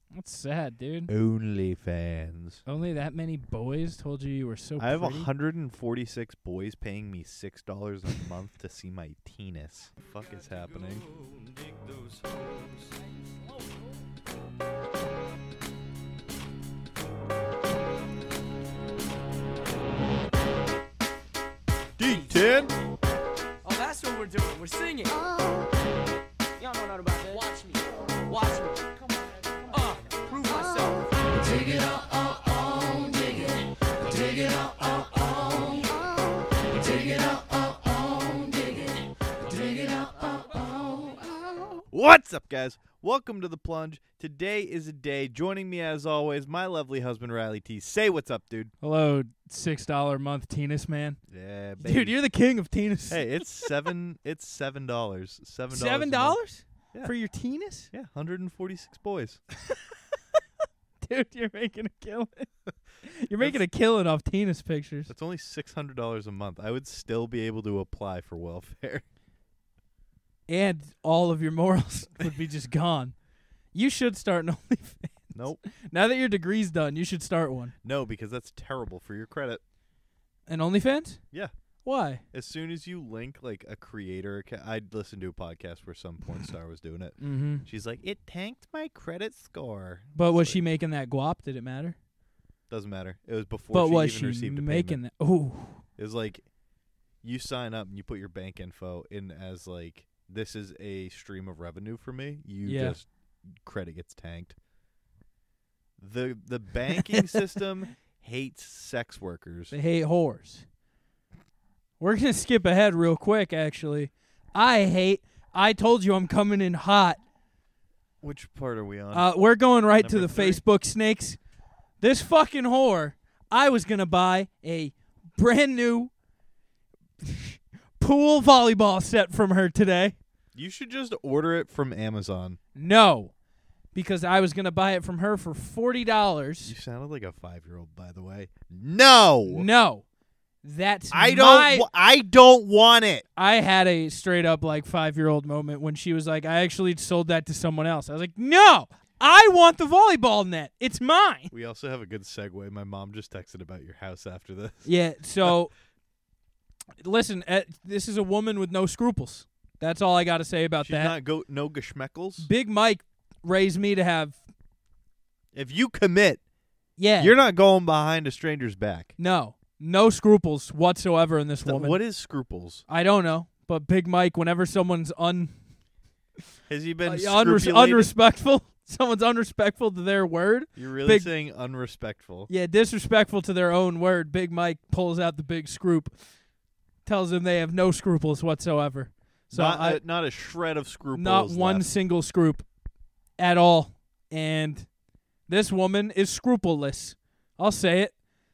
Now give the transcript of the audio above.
That's sad, dude. Only fans. Only that many boys told you you were so I have Oh, pretty. 146 boys paying me six dollars a month to see my penis. Fuck is happening? D10. Oh, that's what we're doing. We're singing. Oh. Y'all know nothing about that. Watch me. Watch me. Uh, prove myself. What's up, guys? Welcome to the plunge. Today is a day. Joining me, as always, my lovely husband Riley T. Say what's up, dude. Hello, six dollar a month Tennis man. Yeah, Dude, you're the king of Tennis. hey, it's seven. It's seven dollars. Seven. Seven dollars? Yeah. For your Tennis? Yeah, 146 boys. Dude, you're making a killing. You're making a killing off Tennis pictures. That's only six hundred dollars a month. I would still be able to apply for welfare. And all of your morals would be just gone. You should start an OnlyFans. Nope. Now that your degree's done, you should start one. No, because that's terrible for your credit. An OnlyFans? Yeah. Why? As soon as you link like a creator account, I'd listen to a podcast where some porn star was doing it. Mm-hmm. She's like, "It tanked my credit score." But It's was like, she making that guap? Did it matter? Doesn't matter. It was before. but she was even she received a making payment. that? Oh, It was like, you sign up and you put your bank info in as like, "This is a stream of revenue for me." You Yeah. just credit gets tanked. The the banking system hates sex workers. they hate whores. We're gonna skip ahead real quick. Actually, I hate. I told you I'm coming in hot. Which part are we on? Uh, we're going right to Number the three. Facebook snakes. This fucking whore. I was gonna buy a brand new pool volleyball set from her today. you should just order it from Amazon. No, because I was gonna buy it from her for forty dollars. You sounded like a five year old, by the way. No, No, that's I my- don't. wa- I don't want it. I had a straight up like five year old moment when she was like, "I actually sold that to someone else." I was like, "No, I want the volleyball net. It's mine." We also have a good segue. My mom just texted about your house after this. Yeah. So, listen, uh, this is a woman with no scruples. That's all I got to say about She's that. not go no geschmeckles. Big Mike raised me to have. If you commit, Yeah. you're not going behind a stranger's back. no, no scruples whatsoever in this Th- woman. what is scruples? I don't know, but Big Mike, whenever someone's un Has he uh, been unres- scrupulated? unrespectful, someone's unrespectful to their word. You're really big- saying unrespectful. Yeah, disrespectful to their own word. Big Mike pulls out the big scroop, tells them they have no scruples whatsoever. So not, I, a, not a shred of scruples. not one left. single scroop at all. And this woman is scrupuleless. I'll say it.